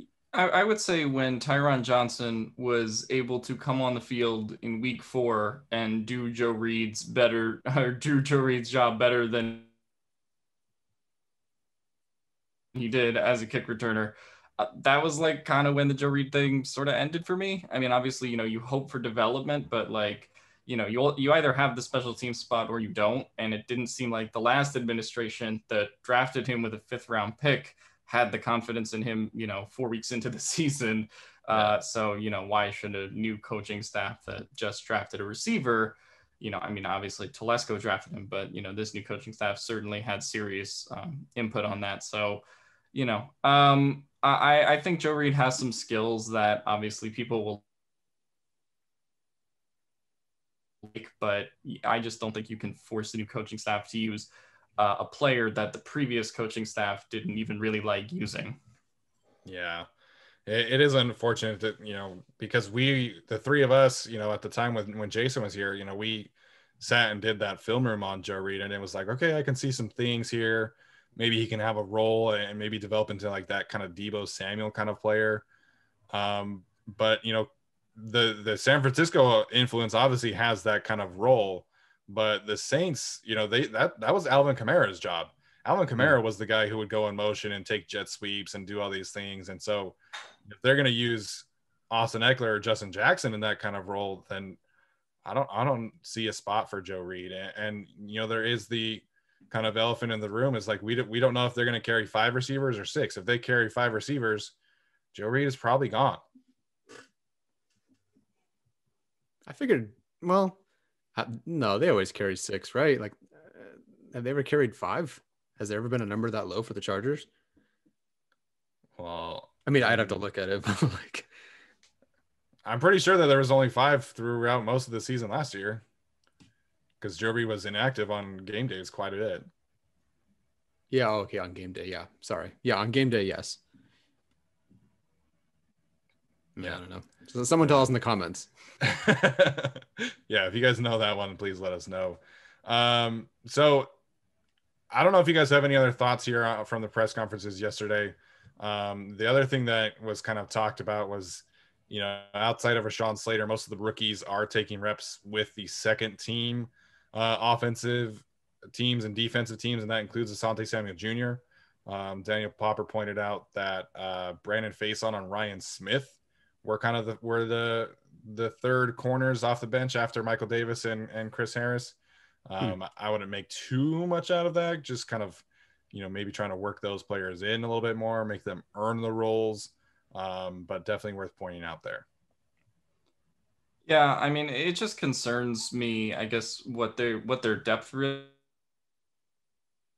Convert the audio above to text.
I, I would say when Tyron Johnson was able to come on the field in week four and do Joe Reed's better or do Joe Reed's job better than he did as a kick returner. Uh, that was like kind of when the Joe Reed thing sort of ended for me. I mean, obviously, you know, you hope for development, but like, you know, you you either have the special team spot or you don't. And it didn't seem like the last administration that drafted him with a fifth round pick had the confidence in him, you know, four weeks into the season. Uh, so, you know, why should a new coaching staff that just drafted a receiver, you know, I mean, obviously Telesco drafted him, but, you know, this new coaching staff certainly had serious um, input on that. So, you know, um, I, I think Joe Reed has some skills that obviously people will like, but I just don't think you can force the new coaching staff to use uh, a player that the previous coaching staff didn't even really like using. Yeah, it, it is unfortunate that you know because we the three of us you know at the time when when Jason was here you know we sat and did that film room on Joe Reed and it was like okay I can see some things here maybe he can have a role and maybe develop into like that kind of Deebo Samuel kind of player um but you know the the San Francisco influence obviously has that kind of role but the Saints you know they that that was Alvin Kamara's job Alvin Kamara was the guy who would go in motion and take jet sweeps and do all these things. And so if they're going to use Austin Ekeler or Justin Jackson in that kind of role, then I don't I don't see a spot for Joe Reed. And, and you know there is the kind of elephant in the room is like we don't, we don't know if they're going to carry five receivers or six. If they carry five receivers, Joe Reed is probably gone. I figured, well, no, they always carry six, right? Like, uh, have they ever carried five? Has there ever been a number that low for the Chargers? Well, I mean, I'd have to look at it, but like, I'm pretty sure that there was only five throughout most of the season last year because Reed was inactive on game days quite a bit. yeah, oh, okay, on game day, yeah. Sorry, yeah, on game day, yes. Yeah, Yeah. I don't know. So someone tell us in the comments. yeah, if you guys know that one, please let us know. Um, so I don't know if you guys have any other thoughts here uh, from the press conferences yesterday. Um, the other thing that was kind of talked about was, you know, outside of Rashawn Slater, most of the rookies are taking reps with the second team uh, offensive teams and defensive teams, and that includes Asante Samuel Jr. Um, Daniel Popper pointed out that uh, Brandon Facyson and Ryan Smith were kind of the were the the third corners off the bench after Michael Davis and, and Chris Harris. Um, I wouldn't make too much out of that. Just kind of, you know, maybe trying to work those players in a little bit more, make them earn the roles. Um, but definitely worth pointing out there. Yeah, I mean, it just concerns me, I guess, what their what their depth really